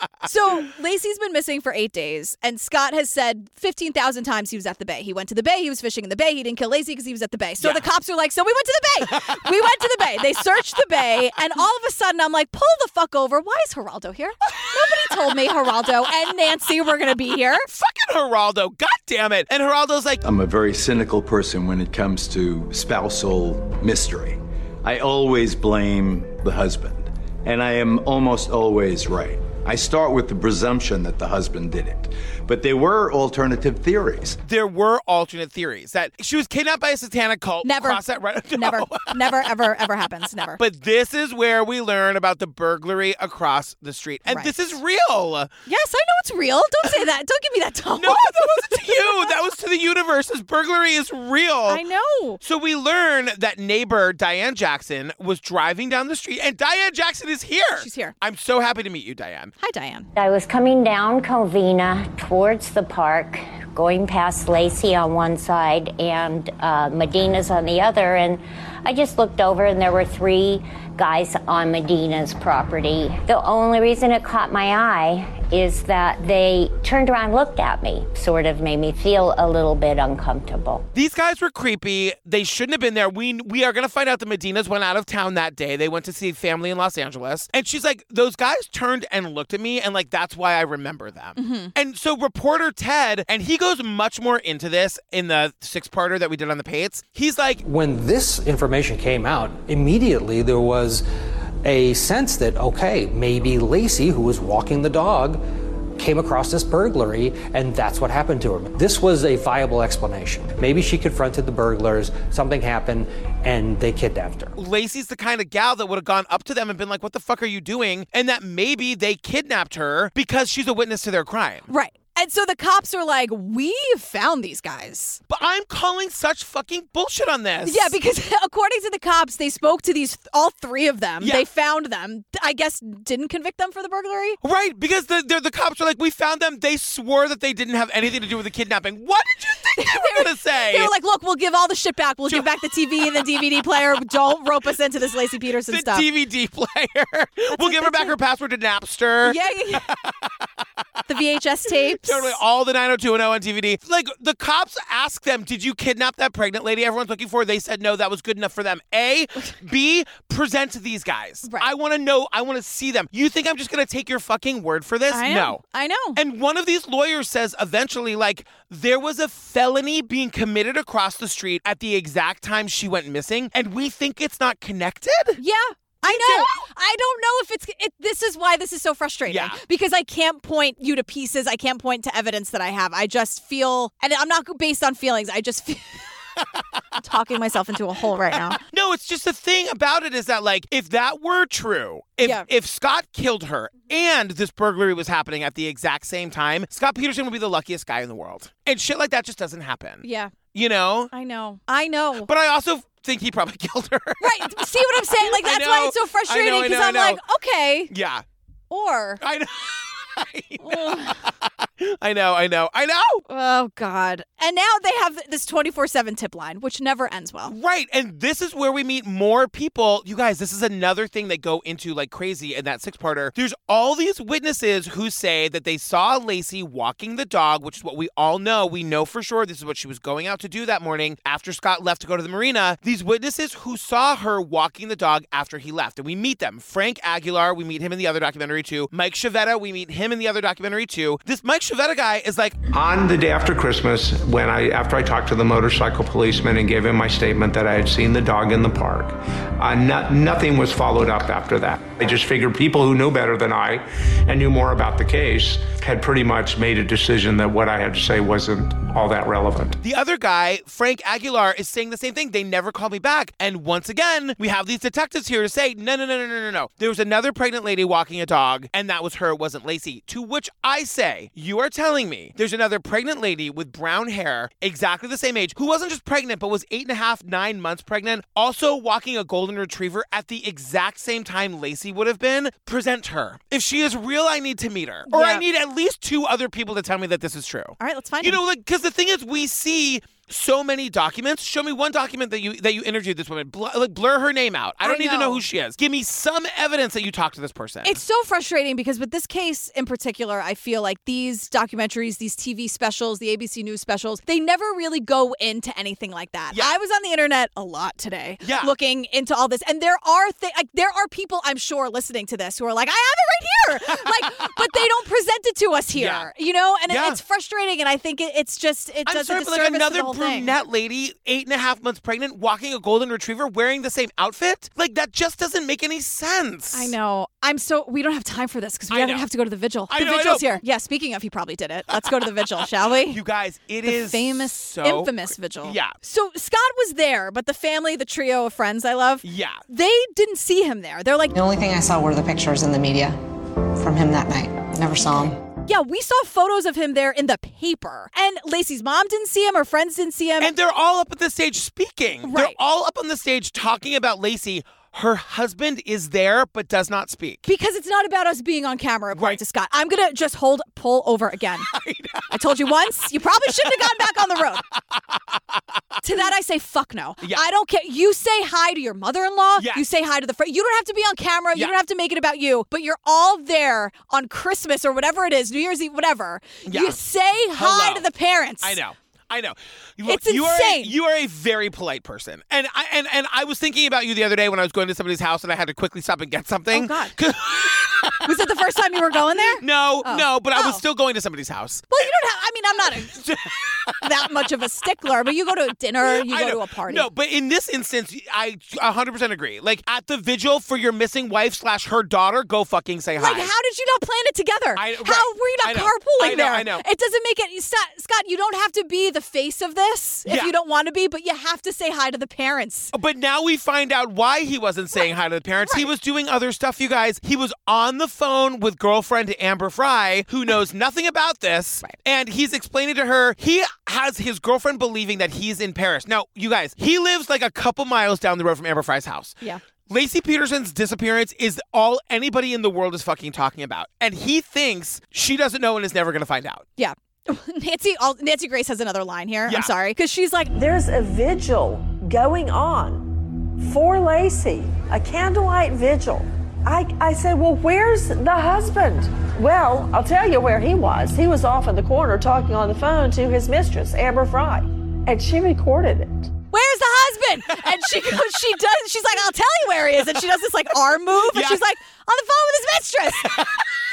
So Lacey's been missing for eight days, and Scott has said 15,000 times he was at the bay. He went to the bay, he was fishing in the bay, he didn't kill Lacey because he was at the bay. So Yeah. the cops are like, So we went to the bay. we went to the bay. They searched the bay, and all of a sudden I'm like, Pull the fuck over. Why is Geraldo here? Nobody told me Geraldo and Nancy were going to be here. Fucking Geraldo, god damn it! And Geraldo's like, I'm a very cynical person when it comes to spousal mystery. I always blame the husband, and I am almost always right. I start with the presumption that the husband did it. But there were alternative theories. There were alternate theories that she was kidnapped by a satanic cult. Never. Cross that right. Never. Never, ever, ever happens. Never. But this is where we learn about the burglary across the street. And Right. this is real. Yes, I know it's real. Don't say that. Don't give me that tone. No, that wasn't to you. That was to the universe. This burglary is real. I know. So we learn that neighbor Diane Jackson was driving down the street, and Diane Jackson is here. She's here. I'm so happy to meet you, Diane. Hi, Diane. I was coming down Covina towards the park, going past Lacey on one side and uh, Medina's on the other, and I just looked over and there were three guys on Medina's property. The only reason it caught my eye is that they turned around, and looked at me, sort of made me feel a little bit uncomfortable. These guys were creepy. They shouldn't have been there. We we are gonna find out the Medinas went out of town that day. They went to see family in Los Angeles, and she's like, "Those guys turned and looked at me, and like that's why I remember them." And so reporter Ted, and he goes much more into this in the six-parter that we did on the Pates. He's like, When this information came out, immediately there was a sense that, okay, maybe Lacey, who was walking the dog, came across this burglary and that's what happened to her. This was a viable explanation. Maybe she confronted the burglars, something happened, and they kidnapped her. Lacey's the kind of gal that would have gone up to them and been like, What the fuck are you doing? And that maybe they kidnapped her because she's a witness to their crime. Right. And so the cops are like, we found these guys. But I'm calling such fucking bullshit on this. Yeah, because according to the cops, they spoke to these all three of them. Yeah. They found them. I guess didn't convict them for the burglary. Right, because the, the the cops were like, we found them. They swore that they didn't have anything to do with the kidnapping. What did you think they were gonna say? They were like, "Look, we'll give all the shit back. We'll give back the TV and the DVD player. Don't rope us into this Lacey Peterson stuff." DVD player. we'll give her back her password to Napster. Yeah, yeah, yeah. the VHS tapes. Totally, all the 90210 on DVD. Like the cops asked them, "Did you kidnap that pregnant lady everyone's looking for?" They said no. That was good enough for them. A, B, present these guys. I want to know. I want to see them. You think I'm just gonna take your fucking word for this? I know, no, I know. And one of these lawyers says eventually, like there was a felony being committed across the street at the exact time she went missing, and we think it's not connected. Yeah. I know. I don't know if it's. It, this is why this is so frustrating. Yeah. Because I can't point you to pieces. I can't point to evidence that I have. I just feel, and I'm not based on feelings. I just feel. I'm talking myself into a hole right now. No, it's just the thing about it is that like if that were true, if if Scott killed her Mm-hmm. and this burglary was happening at the exact same time, Scott Peterson would be the luckiest guy in the world. And shit like that just doesn't happen. Yeah. You know? I know. I know. But I also think he probably killed her. Right. See what I'm saying? Like I that's why know, it's so I know, frustrating I because know, I I'm know. like, okay, yeah. or I know. I know, I know, I know. Oh God! And now they have this 24/7 tip line, which never ends well. Right. And this is where we meet more people. You guys, this is another thing they go into like crazy in that six parter. There's all these witnesses who say that they saw Lacey walking the dog, which is what we all know. We know for sure this is what she was going out to do that morning after Scott left to go to the marina. These witnesses who saw her walking the dog after he left. And we meet them. Frank Aguilar, we meet him in the other documentary too. Mike Shavetta, we meet him in the other documentary too. This Mike Shavetta guy is like, On the day after Christmas, when I after I talked to the motorcycle policeman and gave him my statement that I had seen the dog in the park, uh, no, nothing was followed up after that. I just figured people who knew better than I and knew more about the case had pretty much made a decision that what I had to say wasn't all that relevant. The other guy, Frank Aguilar, is saying the same thing. They never called me back. And once again, we have these detectives here to say, no, no, no, no, no, no, no. There was another pregnant lady walking a dog, and that was her. It wasn't Lacey. To which I say, you are telling me there's another pregnant lady with brown hair, exactly the same age, who wasn't just pregnant, but was eight and a half, nine months pregnant, also walking a golden retriever at the exact same time Lacey would have been. Present her. If she is real, I need to meet her. Or I Yeah. need at least two other people to tell me that this is true. All right, let's find You him. know, like because the thing is, we see so many documents. Show me one document that you that you interviewed this woman. Bl- like blur her name out. I don't need to know who she is. Give me some evidence that you talked to this person. It's so frustrating because with this case in particular, I feel like these documentaries, these TV specials, the ABC News specials, they never really go into anything like that. I was on the internet a lot today, Yeah. looking into all this, and there are thi- like there are people I'm sure listening to this who are like, I have it right here, like, but they don't present it to us here, Yeah. you know, and it- Yeah. it's frustrating, and I think it, it's just it I'm does sorry, a but like disservice to the another whole brunette lady, eight and a half months pregnant, walking a golden retriever wearing the same outfit? Like, that just doesn't make any sense. I know. I'm so we don't have time for this because we I gotta know. have to go to the vigil. I the know, I vigil's know. here. Yeah. Speaking of, he probably did it. Let's go to the vigil, shall we? You guys, it is the famous, so infamous vigil. Yeah. So Scott was there, but the family, the trio of friends I love, yeah, they didn't see him there. They're like, The only thing I saw were the pictures in the media from him that night. Never saw him. yeah, we saw photos of him there in the paper, and Lacey's mom didn't see him, her friends didn't see him. And they're all up at the stage speaking. They're all up on the stage talking about Lacey. Her husband is there but does not speak. because it's not about us being on camera, according to Scott. I'm gonna just hold pull over again. I, told you once, you probably shouldn't have gotten back on the road. to that I say, fuck no. I don't care. You say hi to your mother-in-law. You say hi to the friend. You don't have to be on camera. Yeah. You don't have to make it about you. But you're all there on Christmas or whatever it is, New Year's Eve, whatever. Yeah. You say hi Hello. to the parents. I know. I know. You- It's you Are insane. a, you are a very polite person, and I and, and I was thinking about you the other day when I was going to somebody's house and I had to quickly stop and get something. Oh God! was it the first time you were going there? No, Oh. no, but I was Oh. still going to somebody's house. Well, you don't have. I mean, I'm not a, that much of a stickler, but you go to a dinner, you I go know. to a party. No, but in this instance, I 100% agree. Like at the vigil for your missing wife slash her daughter, go fucking say hi. Like, how did you not plan it together? how were you I not know. carpooling I know, there? I know. It doesn't make it. Scott, Scott, you don't have to be the face of this if Yeah. you don't want to be, but you have to say hi to the parents. But now we find out why he wasn't saying hi to the parents. He was doing other stuff, you guys. He was on the phone with girlfriend Amber Fry, who knows nothing about this. And he's explaining to her he has his girlfriend believing that he's in Paris. Now, you guys, he lives like a couple miles down the road from Amber Fry's house. Yeah. Lacey Peterson's disappearance is all anybody in the world is fucking talking about. And he thinks she doesn't know and is never going to find out. Yeah. Nancy, all, Nancy Grace has another line here. Yeah. I'm sorry, because she's like, there's a vigil going on for Lacey, a candlelight vigil. I, I said, Well, where's the husband? Well, I'll tell you where he was. He was off in the corner talking on the phone to his mistress, Amber Fry, and she recorded it. "Where's the husband?" And she goes, she does. She's like, "I'll tell you where he is." And she does this like arm move, and she's like on the phone with his mistress.